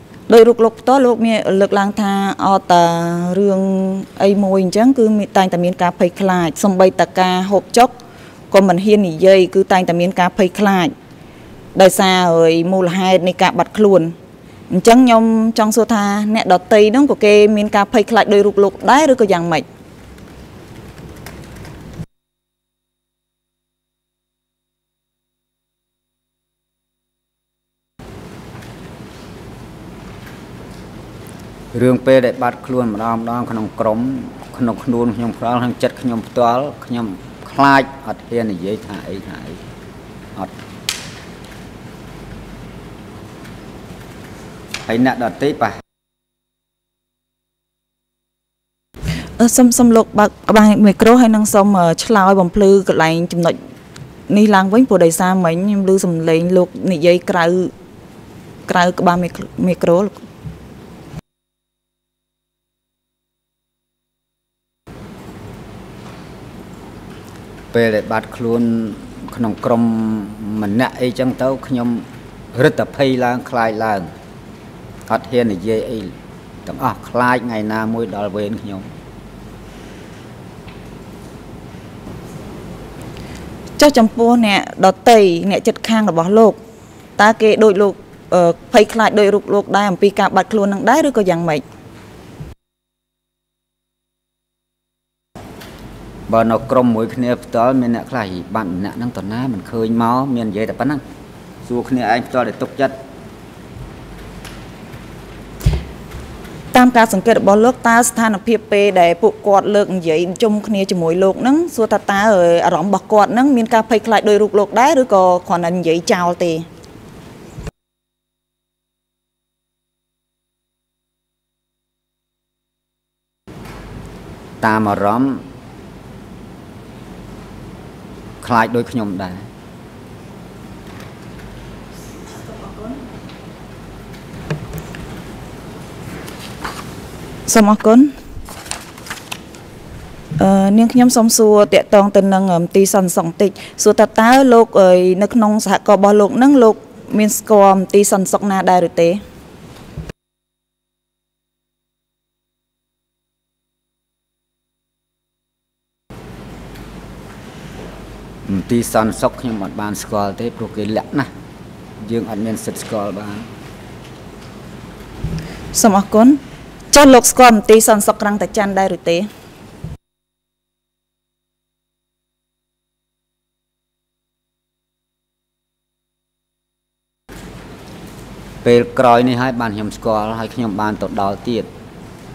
ដោយរូបលោកផ្ទាល់លោកមានលើកឡើងថាអត់តារឿងអីមួយអញ្ចឹងគឺមានតែងតែមានការភ័យខ្លាចសំបីតការហូបចុកក៏មិនហ៊ាននិយាយគឺតែងតែមានការភ័យខ្លាចដោយសារហើយមូលហេតុនៃការបាត់ខ្លួនអញ្ចឹងខ្ញុំចង់សួរថាអ្នកដតីហ្នឹងក៏គេមានការភ័យខ្លាចដោយរូបលោកដែរឬក៏យ៉ាងម៉េច រឿងពេលដែលបាត់ខ្លួនម្ដងម្ដងក្នុងក្រុមក្នុងខ្លួនខ្ញុំផ្ដាល់ក្នុងចិត្តខ្ញុំផ្ទាល់ខ្ញុំខ្លាចអត់ហ៊ាននិយាយថាអីថាអីអត់ហើយអ្នកដតីប៉ះអឺសុំសុំលោកបើកក្បាលមីក្រូហើយនឹងសុំឆ្លើយបំភ្លឺកន្លែងចំណុចនេះឡើងវិញព្រោះដោយសារមិញខ្ញុំឮសំឡេងលោកនិយាយក្រៅក្រៅក្បាលមីក្រូ ពេលដែលបាត់ខ្លួនក្នុងក្រុមម្នាក់អីចឹងទៅខ្ញុំរឹតតែភ័យឡើងខ្លាចឡើងអត់ហ៊ាននិយាយអីទាំងអស់ខ្លាចថ្ងៃណាមួយដល់វេនខ្ញុំចុះចំពោះអ្នកដតីអ្នកចិត្តខាងរបស់លោកតើគេដូចលោកភ័យខ្លាចដោយរូបលោកដែរអំពីការបាត់ខ្លួននឹងដែរឬក៏យ៉ាងម៉េច បើនៅក្រុមមួយគ្នាផ្ទាល់មានអ្នកខ្លះបានម្នាក់ហ្នឹងតណាមិនឃើញមកមាននិយាយតែប៉ុណ្ណឹងសួរគ្នាឯងផ្ទាល់តែទុកចិត្តតាមការសង្កេតរបស់លោកតើស្ថានភាពពេលដែលពួកគាត់លើកនិយាយជុំគ្នាជាមួយលោកហ្នឹងសួរថាតើអារម្មណ៍របស់គាត់ហ្នឹងមានការភ័យខ្លាចដោយរូបលោកដែរឬក៏គ្រាន់តែនិយាយចោលទេតាមអារម្មណ៍ ខ្លាចដូចខ្ញុំដែរសូមអរគុណអឺនាងខ្ញុំសូមសួរតកតងទៅនឹងទីសន្តិសុខបន្តិចសួរតើតើលោកនៅក្នុងសហគមន៍របស់លោកនឹងលោក មានស្គាល់ទីសន្តិសុខណាដែរឬទេ ទីសន្តិសុខខ្ញុំអត់បានស្គាល់ទេព្រោះគេលាក់ណាស់យើងអត់មានសិទ្ធិស្គាល់បានសូមអរគុណចុះលោកស្គាល់មន្ទីរសន្តិសុខក្រាំងតាច័ន្ទដែរឬទេពេលក្រោយនេះហើយបានខ្ញុំស្គាល់ហើយខ្ញុំបានទៅដល់ទៀត